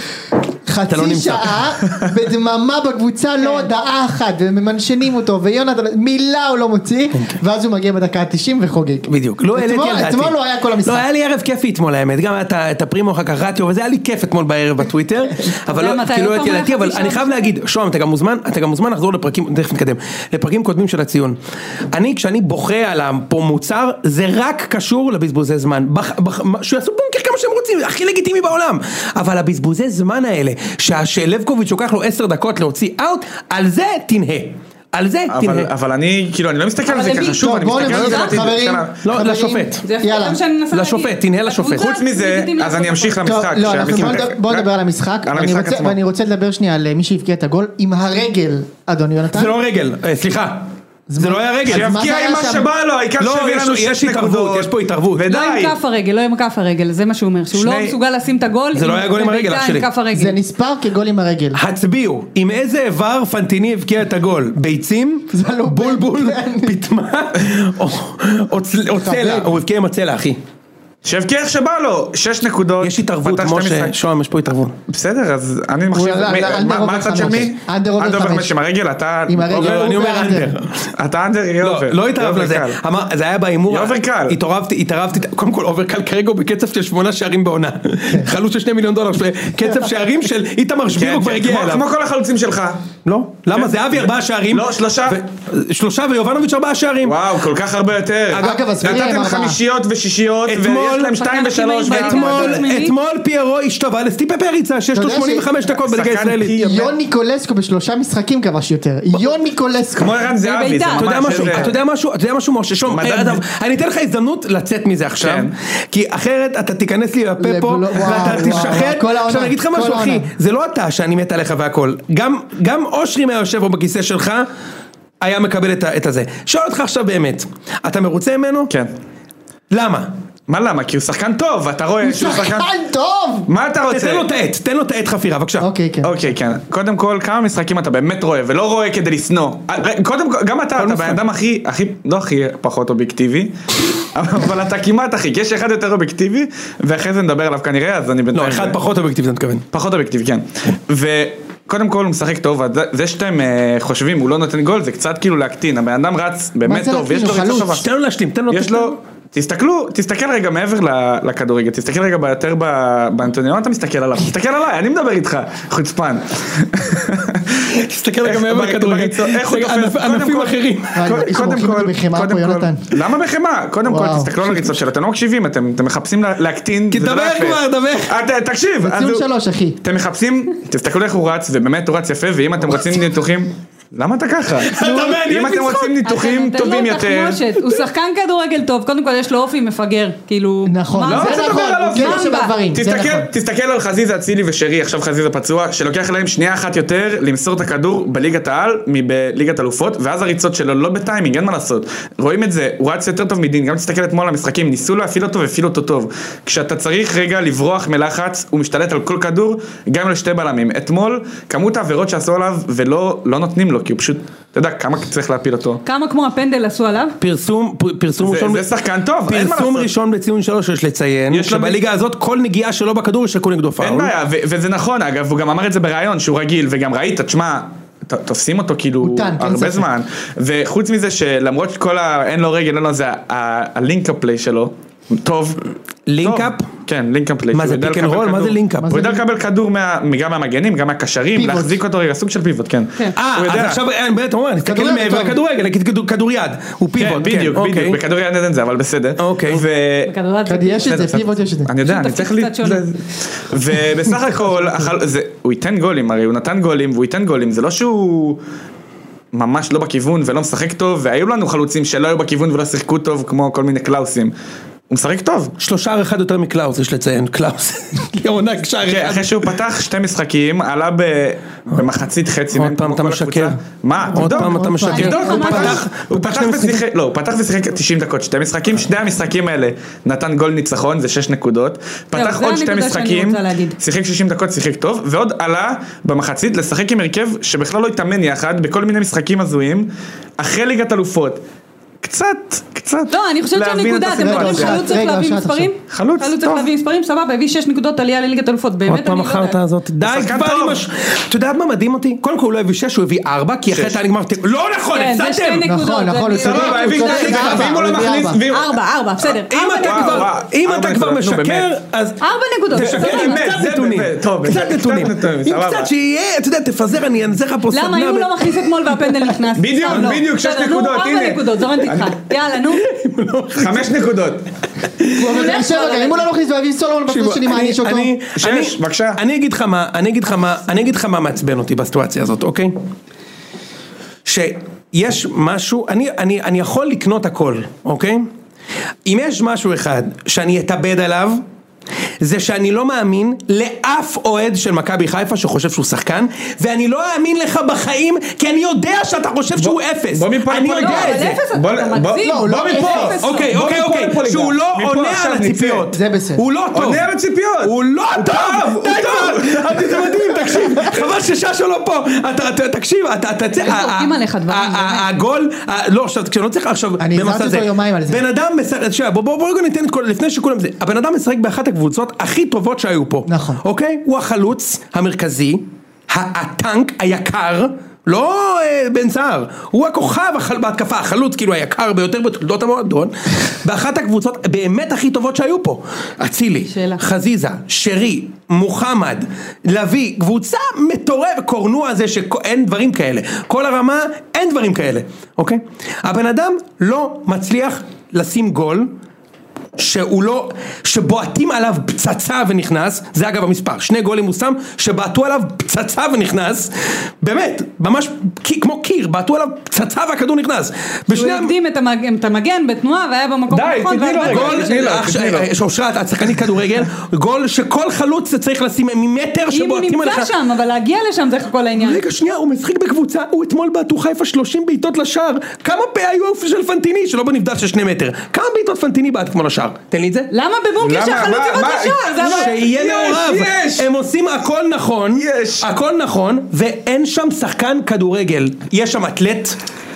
לא חצי נמצא. כן. שעה בדממה בקבוצה, לא הודעה אחת, וממנשנים אותו, ויונתן, מילה הוא לא מוציא, ואז הוא מגיע בדקה ה-90 וחוגג. כן, בדיוק, לא העליתי אתמול- על דעתי. אתמול לא היה כל לא, המשחק. היה לי ערב כיפי אתמול האמת, גם היה את ה- את הפרימו אחר כך רטיו, וזה היה לי כיף אתמול בערב בטוויטר, אבל יודע לא, מתי כי לא עוד העליתי על פעם דעתי, היה אבל חצי אני שעה חייב להגיד, שוהם, אתה גם מוזמן, אתה גם מוזמן לחזור לפרקים, תכף נתקדם, לפרקים קודמים של הציון. אני, כשאני בוכה על פה מוצר, זה רק קשור לבזבוזי זמן. בח- בח- מה- שיעשו בונקר כמה שהם רוצים, הכי לגיטימי בעולם. אבל הבזבוזי זמן האלה, שה- שלבקוביץ' לוקח לו עשר דקות להוציא אאוט, על זה תנהה. על זה אבל- תנהה. אבל אני, כאילו, אני לא מסתכל על אבל זה הם ככה, שוב, טוב, אני בואו מסתכל על זה נמשיך, בעתיד, חברים. שנה. לא, חברים. לשופט. זה יפה יאללה. גם שאני מנסה להגיד. לשופט, תנהל לשופט. הקבוצה חוץ מזה, לגיטימית אז לעשות אני אמשיך הכל. טוב, למשחק, לא, אנחנו- שהמשחק- בוא נדבר- בואו נדבר על המשחק, על אני המשחק רוצה- עצמו. ואני רוצה לדבר שנייה על אה, מי שהבקיע את הגול עם הרגל, אדון יונתן. זה לא רגל, אה, סליחה. זה לא היה רגל. אז מה זה שיבקיע היה עם מה שם? שבא לו, העיקר לא, שיביא יש- לנו יש שש התערבות, נקודות. יש פה התערבות. ודי. לא עם כף הרגל, לא עם כף הרגל, זה מה שהוא אומר, שהוא לא שני- מסוגל לשים את הגול. זה לא עם- היה גול עם הרגל, אח בביתה שלי. כף הרגל. זה נספר כגול עם הרגל. הצביעו, עם איזה איבר פנטיני הבקיע את הגול? ביצים? זה לא בולבול? בן, כן. פיטמה? או- או צל- או צלע? הוא הבקיע עם הצלע, אחי. שיבקיע איך שבא לו, שש נקודות. יש התערבות, פתח שתי משה, משחק- שוהם, יש פה התערבות. בסדר, אז אני מחשיב, עלה- מי- עלה- מה- אוקיי, אנדר מה אובר הצד של חמש. מי? אנדר אובר אנדר חמש. עם הרגל, אתה... עם הרגל. אובר- הוא אני אומר באנדר. אנדר. אתה אנדר יהיה לא, אובר. לא יהיה התערב אובר לזה, קל. אמר, זה היה בהימור, יהיה אובר קל. התערבתי, התערבתי, קודם כל אובר קל כרגע הוא בקצב של שמונה שערים בעונה, חלוץ של שני מיליון דולר, קצב שערים של איתמר שבירו כן, כבר כן, הגיע כמו- אליו, כמו כל החלוצים שלך. לא, למה זהבי ארבעה שערים, לא, שלושה. ו- שלושה ויובנוביץ' ארבעה שערים, וואו, כל כך הרבה יותר. אגב, אגב, אז מי הם נתתם ארבעה? חמישיות ושישיות, ויש אתמול- להם שתיים שחקן הכי ושלוש. מהיר וארבע. אתמול, עצמי. אתמול פיירו השתווה לסטיפה פריצה שיש אתה לו יודע 85 דקות בליגה שחקן הישראלית, קי- יון ניקולסקו בשלושה משחקים כבש יותר. יון ניקולסקו. כמו ערן זהבי, זה בבית"ר. ממש... אתה יודע משהו, איזה- אתה יודע משהו, אתה יודע משהו משה, שום, מדד- אה, אדם, אני אתן לך הזדמנות לצאת מזה עכשיו, כן. כי אחרת אתה תיכנס לי לפה לבלו- פה, וואו, ואתה וואו, תשחט, כל העונה, עכשיו אני אגיד לך כל משהו אחי, העונה. זה לא אתה שאני מת עליך והכל, גם- גם אושרי אם היה יושב פה בכיסא שלך, היה מקבל את ה- את הזה, שואל אותך עכשיו באמת, אתה מרוצה ממנו? כן. למה? מה למה? כי הוא שחקן טוב, אתה רואה שהוא שחקן... שחקן טוב! מה אתה רוצה? תן לו את העט, תן לו את העט חפירה בבקשה, אוקיי, כן. אוקיי, כן. קודם כל, כמה משחקים אתה באמת רואה, ולא רואה כדי לשנוא. אה, ר- קודם כל, גם אתה, אתה משחק. בן אדם הכי, הכי, לא הכי פחות אובייקטיבי, אבל אתה כמעט הכי, כי יש אחד יותר אובייקטיבי, ואחרי זה נדבר עליו כנראה, אז אני לא בינתיים... אחד פחות אובייקטיבי אתה מתכוון, פחות אובייקטיבי, כן. וקודם כל הוא משחק טוב, אז זה שאתם אה, חושבים, הוא לא נותן גול, זה קצת כאילו להקטין, הבן אדם רץ באמת זה טוב, להקטין? יש לו הוא ריצה חלוץ. טובה. תן לו להשלים, לא תן לו, יש לו, תסתכלו, תסתכל רגע מעבר ל- לכדורגל, תסתכל רגע ב- יותר ב- באנטוניו, למה אתה מסתכל עליו? תסתכל עליי, אני מדבר איתך, חוצפן. תסתכל רגע איך- מעבר ב- לכדורגל, בריצות, איך הוא רגע, תופס? ענפ- קודם ענפים כל- אחרים. וואי, קודם איך הם קודם אוכלים כל, אותו בחמאה קודם פה, כל- יונתן? למה בחמאה? קודם כל וואו. תסתכלו על הריצות שלו, אתם לא מקשיבים, אתם אתם מחפשים לה- להקטין. כי וזה לא דבר יפה. כבר, דבר. אה, ת- תקשיב. אז ציון הוא- שלוש, אחי. אתם מחפשים, תסתכלו איך הוא רץ, ובאמת הוא רץ יפה, ואם אתם רוצים ניתוחים, למה אתה ככה? מעניין אם אתם בצחוק. רוצים אתה ניתוחים נותן לו טובים יותר, לא תחמושת. הוא שחקן כדורגל טוב, קודם כל יש לו אופי מפגר, כאילו... נכון, מה לא, זה אתה נכון, מדבר עליו, הוא גבר זה- שבדברים, זה תסתכל, נכון. תסתכל על חזיזה, אצילי ושרי, עכשיו חזיזה פצוע, שלוקח להם שנייה אחת יותר למסור את הכדור בליגת העל מבליגת אלופות, ואז הריצות שלו לא בטיימינג, אין מה לעשות. רואים את זה, הוא רץ יותר טוב מדין, גם תסתכל אתמול על המשחקים, ניסו להפעיל אותו והפעילו אותו טוב. כשאתה צריך רגע לברוח מלחץ, הוא משתלט על כל כדור, גם לשתי בלמים. אתמול, כמות העבירות שעשו עליו, ולא לא נותנים לו, כי הוא פשוט, אתה יודע, כמה צריך להפיל אותו. כמה כמו הפנדל עשו עליו? פרסום, פ- פרסום זה- ראשון, זה שחקן טוב, אין מה פרסום לעשות. ראשון בציון שלוש יש לציין, יש לו- שבליגה הזאת כל נגיעה שלו בכדור ישקו נגדו פאול. אין בעיה, ו- וזה נכון, אגב, הוא גם אמר את זה בריאיון, שהוא רגיל, וגם ראית, תשמע, ת- תופסים אותו כאילו הוא טנק, אין הרבה ספק. זמן, וחוץ מזה שלמרות שכל ה... אין לו רגל, אין לו זה, ה- הלינקאפ פליי שלו, טוב. לינקאפ? טוב. כן, לינקאפ פליי. מה שהוא זה, יודע פיק אנד לקבל רול? מה כדור. זה לינקאפ? מה הוא זה יודע לקבל כדור מה- גם מהמגנים, גם מהקשרים, פיבוט. להחזיק אותו רגע, סוג של פיבוט, כן. כן. אה, הוא אז יודע. עכשיו, אין, באמת, אומר, נסתכל כדורגל מעבר טוב. לכדורגל, נגיד כדור- כדוריד, הוא כן, פיבוט, כן, בדיוק, אוקיי. בדיוק, בכדוריד אין את זה, אבל בסדר. אוקיי. ו- בכדורגל. כן, יש את זה, בסדר, פיבוט יש את זה. אני יודע, אני תפקיד צריך ל... קצת שונה. ל- ובסך הכל, החל- זה- הוא ייתן גולים, הרי הוא נתן גולים והוא ייתן גולים, זה לא שהוא ממש לא בכיוון ולא משחק טוב, והיו לנו חלוצים שלא היו בכיוון ולא שיחקו טוב, כמו כל מיני קלאוסים. הוא משחק טוב. שלושה ער אחד יותר מקלאוס יש לציין, קלאוס. לעונה כן, שער אחד. אחרי שהוא פתח שני משחקים, עלה ב- במחצית חצי. עוד מהם, פעם כמו אתה כל משקר. הקבוצה. מה? עוד תבדוק. פעם אתה פעם. משקר. תבדוק, הוא אני אגיד לך מה פתח, פתח, הוא פתח שני משחקים. ושיחק, לא, הוא פתח ושיחק 90 דקות, שתי משחקים, שני המשחקים האלה נתן גול ניצחון, זה 6 נקודות, פתח לא, זה עוד שתי הנקודה שאני משחקים, רוצה להגיד. שיחק 60 דקות, שיחק טוב, ועוד עלה במחצית לשחק עם הרכב שבכלל לא התאמן יחד, בכל מיני משחקים הזויים, אחרי ליגת אלופות. קצת, קצת. לא, אני חושבת להבין את שהנקודה, אתם הסיטואציה. רגע, מדברים חלוץ רגע, צריך להביא שעת מספרים? עכשיו. חלוץ, צריך טוב. להביא מספרים, סבבה, הביא 6 נקודות עלייה לליגת אלופות, עוד באמת אני פעם לא החרטא יודעת. הזאת, די שחקן כבר עם טוב. הש... אתה יודע מה מדהים אותי? קודם כל הוא לא הביא שש, הוא הביא ארבע, כי אחרת שש. היה נגמר... תיקו. לא נכון, כן, זה שתי הפסדתם! נקודות. נכון, זה נכון, הוא צודק, לא, בדיוק. סבבה, הוא הביא צודק, שתי נקודות, לא, ואם הוא לא ארבע, מכניס, ארבע. ואם- ארבע, ארבע, בסדר. אם אתה כבר, אם ארבע נקודות. וואו, וואו, ארבע אתה כבר נקודות, נו, משקר, באמת. אז... ארבע נקודות, זה תשקר סבבה. עם באמת, קצת זה נתונים, באמת, טוב, קצת באמת, נתונים, קצת נתונים, עם סבבה. קצת שיהיה, אתה יודע, תפזר, אני אעשה לך פה סדנה. למה אם הוא ב- לא מכניס אתמול והפנדל נכנס? בדיוק, סתם לא. בדיוק, שש בסדר, נו, נקודות, הנה. ארבע נקודות, זורמת איתך. יאללה, נו. חמש נקודות. הוא עובד באר שבע, גם אם כן. הוא לא מכניס ואביב סולומון בפרס שלי מעניש אותו. אני- שש, אני- בבקשה. אני אגיד לך מה, אני אגיד לך מה, אני אגיד לך מה מעצבן אותי בסיטואציה הזאת, אוקיי? שיש משהו, אני, אני, אני יכול לקנות הכל, אוקיי? אם יש משהו אחד שאני אתאבד עליו, זה שאני לא מאמין לאף אוהד של מכבי חיפה שחושב שהוא שחקן, ואני לא אאמין לך בחיים, כי אני יודע שאתה חושב שהוא אפס. בוא מפה אני לפה לא, יודע לגמרי. את זה. אבל אפס בוא- אתה בוא- מגזים. לא, הוא לא אפס מפה. לא. אוקיי, בוא אוקיי, מפה לפה אוקיי, לגמרי. שהוא לא מפה עונה עכשיו על נצא. הציפיות. זה בסדר. הוא לא טוב. עונה על הציפיות. הוא לא הוא טוב. טוב, הוא די טוב. כבר. אבל זה מדהים, תקשיב. חבל שששו לא פה. אתה, אתה- תקשיב, אתה, אתה, איך זורקים ה- עליך דברים, ה- ה- באמת. הגול, ה- לא עכשיו, כשלא צריך עכשיו, אני במצב הזהרתי אותו זה. יומיים על זה. בן אדם משחק, שנייה, בוא- בוא בוא רגע ניתן את כל, לפני שכולם זה, הבן אדם משחק באחת הקבוצות הכי טובות שהיו פה. נכון. אוקיי? הוא החלוץ המרכזי, ה- הטנק היקר. לא אה, בן סער, הוא הכוכב החל- בהתקפה, החלוץ כאילו היקר ביותר בתולדות המועדון, באחת הקבוצות באמת הכי טובות שהיו פה. אצילי, שאלה. חזיזה, שרי, מוחמד, לביא, קבוצה מטורפת, קורנוע הזה שאין דברים כאלה. כל הרמה, אין דברים כאלה, אוקיי? הבן אדם לא מצליח לשים גול. שהוא לא, שבועטים עליו פצצה ונכנס, זה אגב המספר, שני גולים הוא שם, שבעטו עליו פצצה ונכנס, באמת, ממש כי- כמו קיר, בעטו עליו פצצה והכדור נכנס. הוא בשני המ- הקדים את המג- את המגן בתנועה והיה במקום די, הנכון. תתני לו והבלם- רגע. גול, תתני לו, אח- תתני לו. אה, שאושרת, את שחקנית כדורגל, גול שכל חלוץ צריך לשים ממטר אם הוא שבועטים עליך. נמצא שם, אבל להגיע לשם זה כל העניין. רגע שנייה, הוא משחק בקבוצה, הוא אתמול בעטו חיפה 30 בעיטות לשער, כמה פה היו של פנטיני שלא בנבדל של שני מטר, כמה בעיטות פנטיני בעט כמו לשער, תן לי את זה. למה בבונקר למה? שהחלוץ מה- יבוא מה- לשער? לא זה הבעיה. שיהיה יש, מעורב, יש. הם עושים הכל נכון, יש. הכל נכון, ואין שם שחקן כדורגל, יש שם אתלט,